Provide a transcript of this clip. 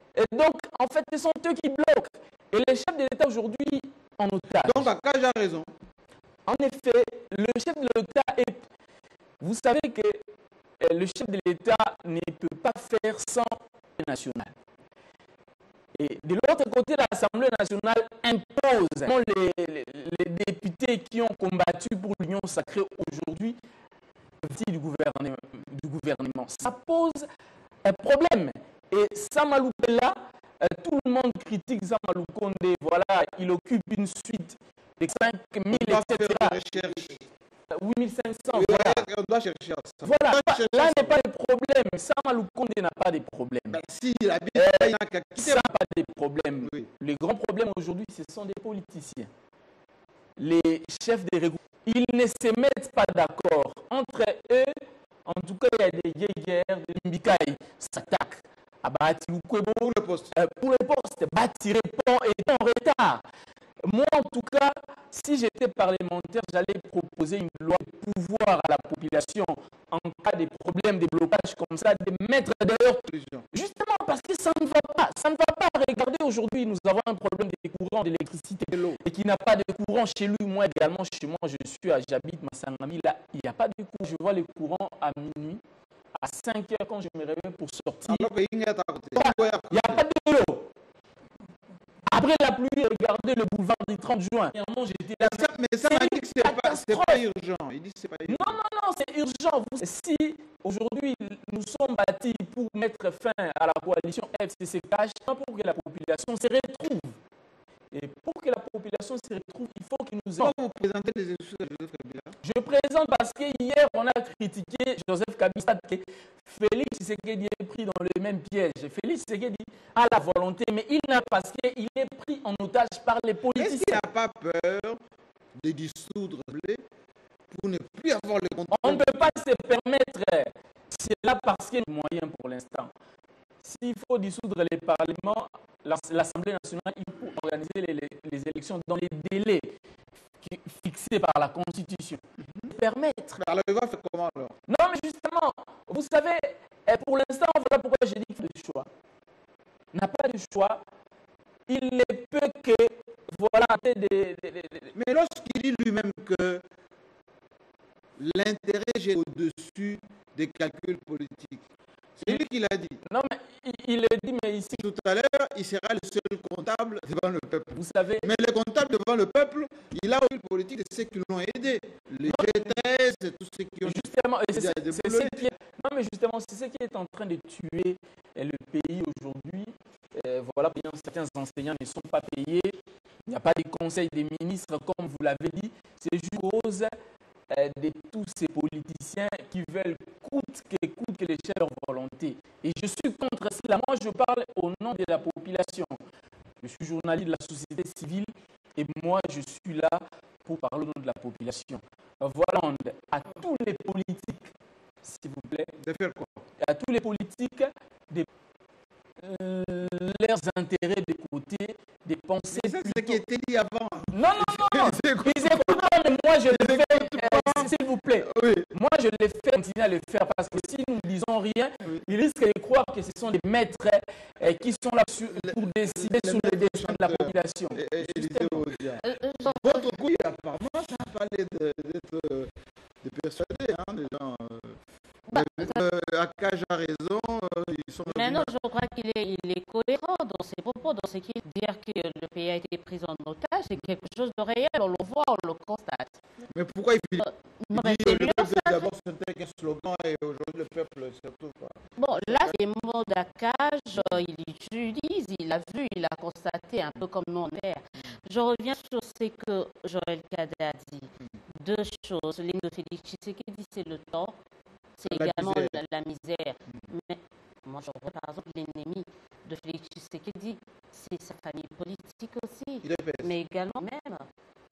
Et donc, en fait, ce sont eux qui bloquent. Et les chefs de l'État aujourd'hui en otage. Donc, Akash a raison. En effet, le chef de l'État est. Vous savez que euh, le chef de l'État ne peut pas faire sans national. Et de l'autre côté, l'Assemblée nationale impose les, les- les députés qui ont combattu pour l'Union sacrée aujourd'hui du gouvernement, du gouvernement. Ça pose un problème. Et Samalou là, euh, tout le monde critique Samalou Condé. Voilà, il occupe une suite de 5 000, On doit etc. faire des recherches. 8500. Oui, Voilà, On doit chercher ça. voilà. Pas- là n'est pas le problème. Samalou Condé n'a pas de problème. Ben, S'il habite, Euh, il n'a. Ça pas de problème. Oui. Les grands problèmes aujourd'hui, ce sont des politiciens. Les chefs des regroupements, ils ne se mettent pas d'accord. Entre eux, en tout cas, il y a des guerres, des Mbikaï s'attaquent à Bahati Pour le poste. euh, pour le poste. Bahati répond et est en retard. Moi, en tout cas, si j'étais parlementaire, j'allais proposer une loi de pouvoir à la population en cas de problème, de blocage comme ça, de mettre d'ailleurs Solution. Justement, parce que ça ne va pas. Ça ne va pas. Regardez, aujourd'hui, nous avons un problème de courant, d'électricité. Et qui n'a pas de courant chez lui. Moi également, chez moi, je suis à, j'habite Massangami. Là, il n'y a pas de courant. Je vois le courant à minuit, à 5 heures quand je me réveille pour sortir. Il n'y a pas de l'eau. Après la pluie, regardez le boulevard du 30 juin. Dernièrement, j'étais là. Ça- Mais ça m'a dit que pas, c'est pas urgent. Il dit que c'est pas urgent. Non, non, non, c'est urgent. Vous- Si aujourd'hui nous sommes bâtis pour mettre fin à la coalition FCC-CAH, pour que la population se retrouve. Et pour que la population se retrouve, il faut que nous Comment ayons. vous présentez les excuses de Joseph Kabila? Je présente parce que hier, on a critiqué Joseph Kabila Félix Tshisekedi est pris dans le même piège. Félix Tshisekedi a la volonté, mais il n'a parce qu'il est pris en otage par les Est-ce qu'il politiciens. n'a pas peur de dissoudre l'Assemblée pour ne plus avoir le On contrôle ne peut pas se permettre cela parce qu'il y a des moyens pour l'instant. S'il faut dissoudre les parlements, l'As- l'Assemblée nationale, il faut organiser les, les- les élections dans les délais qui- fixés par la Constitution. Permettre. Alors, il va faire comment alors? Non, mais justement, vous savez, eh, pour l'instant, voilà pourquoi j'ai dit pas de choix. Il n'a pas de choix. Il ne peut que, voilà, des, des- des- des- Mais lorsqu'il dit lui-même que l'intérêt est au-dessus des calculs politiques, c'est lui qui l'a dit. Non, mais il, le dit, mais ici, Tout à l'heure, il sera le seul comptable devant le peuple. vous savez, Mais le comptable devant le peuple, il a le politique de ceux qui l'ont aidé. Les G13 et tous ceux qui ont Justement, c'est ce qui est, non mais justement, c'est ce qui est en train de tuer euh, le pays aujourd'hui. Euh, voilà, certains enseignants ne sont pas payés. Il n'y a pas de conseil des ministres, comme vous l'avez dit. C'est juste cause euh, de tous ces politiciens qui veulent coûte que coûte que les leur volonté. Et je suis contre cela. Moi, je parle au nom de la population. Je suis journaliste de la société civile et moi, je suis là pour parler au nom de la population. Voilà, à tous les politiques, s'il vous plaît, de faire quoi? À tous les politiques, de, leurs intérêts de côté, de penser. C'est ce qui était dit avant. Non, non, non, non. C'est quoi Ils écoutent, non, mais moi je le fais, euh, s'il vous plaît. Oui. Moi je le fais, continuer à le faire parce que si nous ne disons rien, ils risquent de croire que ce sont des maîtres euh, qui sont là sur- pour décider sur les destins de la population. Et- et. Euh, euh, je- Votre coup, apparemment, ça a parlé de- d'être euh, de persuader, hein, les gens. Euh. Bah, Mais, euh, Akaj a raison, euh, ils sont Mais non, je crois qu'il est, il est cohérent dans ses propos, dans ce qu'il dit dire que le pays a été pris en otage, c'est quelque chose de réel, on le voit, on le constate. Mais pourquoi il Non, il dit euh, le peuple d'abord c'était qu'un slogan et aujourd'hui le peuple surtout pas. Bon, là, les mots d'accage, euh, il utilise, il a vu, il a constaté, un peu comme nous on est. Je reviens sur ce que Joël Cadet a dit. deux choses. L'hymne de Félix Tshisekedi, c'est le tort, c'est également misère. la, la misère. Mais moi, je vois par exemple l'ennemi de Félix Tshisekedi, c'est sa famille politique aussi. Mais également même,